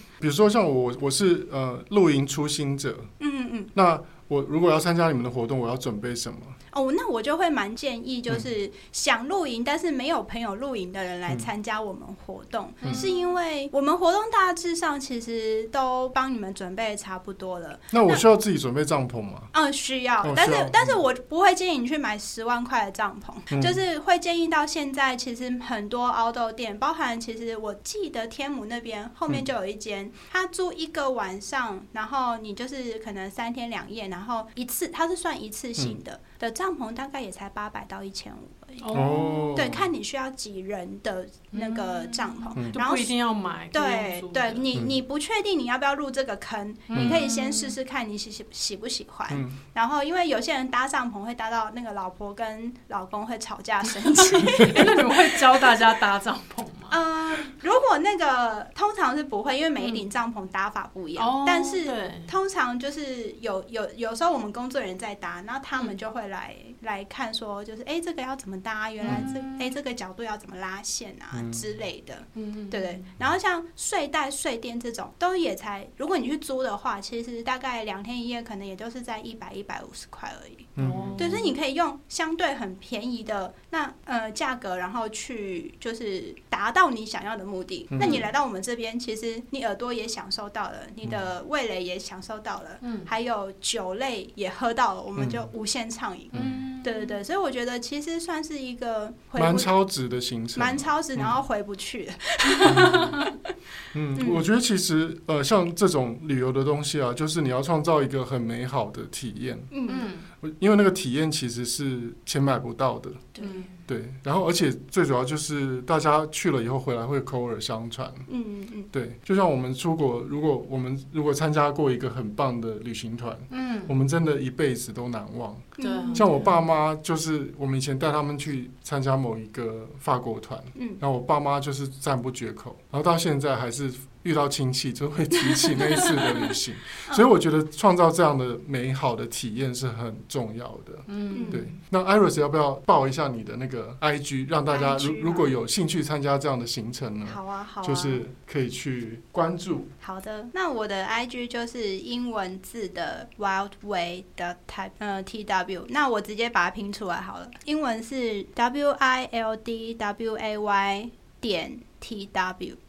比如说像我，我是呃露营初心者，嗯嗯嗯。那我如果要参加你们的活动，我要准备什么？哦，那我就会蛮建议，就是想露营、但是没有朋友露营的人来参加我们活动，嗯是因为我们活动大致上其实都帮你们准备得差不多了。那我需要自己准备帐篷吗？嗯，需要，哦但需是要但是我不会建议你去买十万块的帐篷，嗯 就是会建议到现在其实很多 outdoor 店，包含其实我记得天母那边后嗯面就有一间，他租一个晚上，然后你就是可能三天两夜，然后一次它是算一次嗯性的、的帐篷，大概也才八百到一千五而已。哦，对，看你需要几人的那个帐篷，嗯就然后不一定要买，对不用租对，的你嗯你不确定你要不要入这个坑，嗯你可以先试试看你喜喜喜不喜欢。嗯，然后因为有些人搭帐篷会搭到那个老婆跟老公会吵架生 气。哎 那你们会教大家搭帐篷吗？呃，如果那个通常是不会，因为每一顶帐篷搭法不一样，嗯哦，但是。对通常就是有有有时候我们工作人员在搭，然后他嗯们就会来、来看说，就是哎、诶这个要怎么搭，原来这哎、嗯诶这个角度要怎么拉线啊、嗯之类的。嗯，对对，然后像睡袋、睡垫这种，都也才，如果你去租的话，其实大概两天一夜，可能也就是在一百一百五十块而已。嗯哦对，所以你可以用相对很便宜的那呃价格，然后去就是达到你想要的目的。那你来到我们这边，其实你耳朵也享受到了，你的味蕾也享受到了，嗯还有酒类也喝到了，我们嗯就无限畅饮。嗯，对对对，所以我觉得其实算是一个回蛮不超值的行程，蛮超值，然后回不去了。嗯，嗯我觉得其实呃，像这种旅游的东西啊，就是你要创造一个很美好的体验，嗯，嗯，我因为那个体验其实是钱买不到的。对，嗯对，然后而且最主要就是大家去了以后回来会口耳相传。嗯嗯对，就像我们出国，如果我们如果参加过一个很棒的旅行团，嗯我们真的一辈子都难忘。对啊嗯，像我爸妈就是我们以前带他们去参加某一个法国团，嗯，然后我爸妈就是赞不绝口，然后到现在还是遇到亲戚就会提起那一次的旅 行，嗯所哦以我觉得创造这样的美好的体验是很重要的。嗯，对，那 Iris 要不要报一下你的那个 IG，让大家 IG 如吗如果有兴趣参加这样的行程呢，好啊好啊，嗯就是可以去关注。好的，那我的 IG 就是英文字的 wildway 的 type，呃 T W，那我直接把它拼出来好了。英文是 W I L D W A Y 点 T W，